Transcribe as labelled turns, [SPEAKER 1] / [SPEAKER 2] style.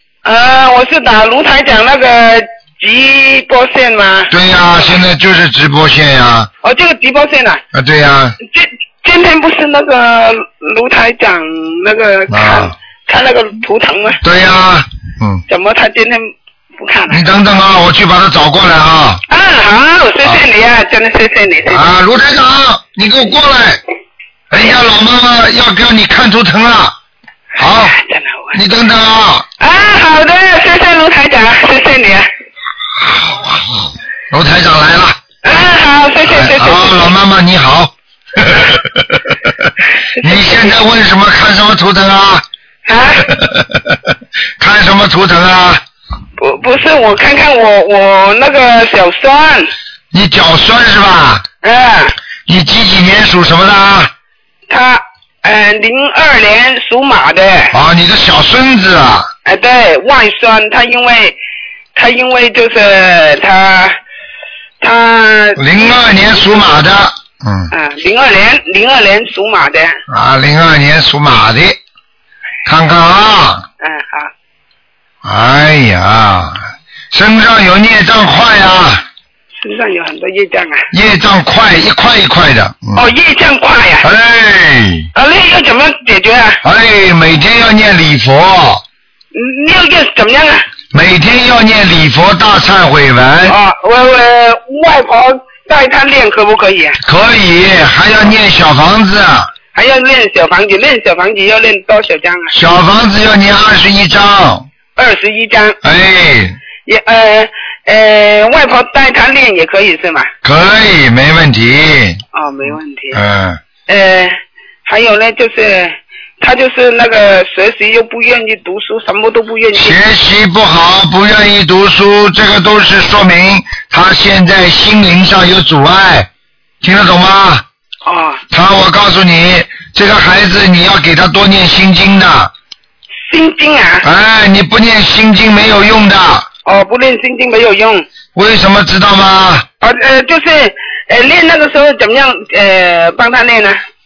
[SPEAKER 1] 啊，我是打卢台长那个直播线吗？
[SPEAKER 2] 对呀、现在就是直播线呀、啊，
[SPEAKER 1] 哦，这个直播线啊，
[SPEAKER 2] 对呀、
[SPEAKER 1] 今天不是那个卢台长那个看、
[SPEAKER 2] 啊
[SPEAKER 1] 看那个图腾吗？
[SPEAKER 2] 对呀、嗯，
[SPEAKER 1] 怎么他今天不看了？
[SPEAKER 2] 你等等啊，我去把他找过来啊。
[SPEAKER 1] 啊，好，谢谢你啊，真的谢谢你。谢谢你
[SPEAKER 2] 啊，卢台长，你给我过来！人家老妈妈要让你看图腾了。好，你等等啊，
[SPEAKER 1] 啊，好的，谢谢卢台长，谢谢你。
[SPEAKER 2] 啊卢台长来了。哎
[SPEAKER 1] 啊，好，谢谢谢谢。
[SPEAKER 2] 啊好，老妈妈你好。你现在问什么？看什么图腾啊？
[SPEAKER 1] 啊？
[SPEAKER 2] 看什么图腾啊？
[SPEAKER 1] 不不是，我看看我我那个小酸，
[SPEAKER 2] 你脚酸是吧？
[SPEAKER 1] 嗯，
[SPEAKER 2] 你几几年属什么的啊？
[SPEAKER 1] 他呃零二年属马的，
[SPEAKER 2] 啊，你的小孙子啊，
[SPEAKER 1] 哎、对外酸，他因为他因为就是他他
[SPEAKER 2] 零二年属马的，嗯，
[SPEAKER 1] 啊零二年零二年属马的，
[SPEAKER 2] 啊，零二年属马的，看看啊，
[SPEAKER 1] 嗯好，
[SPEAKER 2] 哎呀，身上有孽障块啊，
[SPEAKER 1] 身上有很多业障啊，
[SPEAKER 2] 业障块一块一块的，嗯
[SPEAKER 1] 哦业障快呀、啊，
[SPEAKER 2] 哎
[SPEAKER 1] 啊那要怎么解决啊？
[SPEAKER 2] 哎，每天要念礼佛，
[SPEAKER 1] 嗯那要怎么样啊？
[SPEAKER 2] 每天要念礼佛大忏悔文，
[SPEAKER 1] 啊我我外婆带他练可不可以啊？
[SPEAKER 2] 可以，还要念小房子，
[SPEAKER 1] 还要练小房子，练小房子要练多少张啊？
[SPEAKER 2] 小房子要念二十一章，
[SPEAKER 1] 二十一张，
[SPEAKER 2] 哎，
[SPEAKER 1] 也呃呃，外婆带他练也可以是吗？
[SPEAKER 2] 可以，没问题，
[SPEAKER 1] 哦，没问题。
[SPEAKER 2] 嗯，
[SPEAKER 1] 呃，还有呢，就是他就是那个学习又不愿意读书，什么都不愿意。
[SPEAKER 2] 学习不好，不愿意读书，这个都是说明他现在心灵上有阻碍，听得懂吗？
[SPEAKER 1] 哦，
[SPEAKER 2] 他，我告诉你，这个孩子你要给他多念心经的，
[SPEAKER 1] 心经啊，
[SPEAKER 2] 哎，你不念心经没有用的，
[SPEAKER 1] 哦，不练心经没有用。
[SPEAKER 2] 为什么知道吗？
[SPEAKER 1] 啊呃，就是呃练那个时候怎么样呃帮他练呢？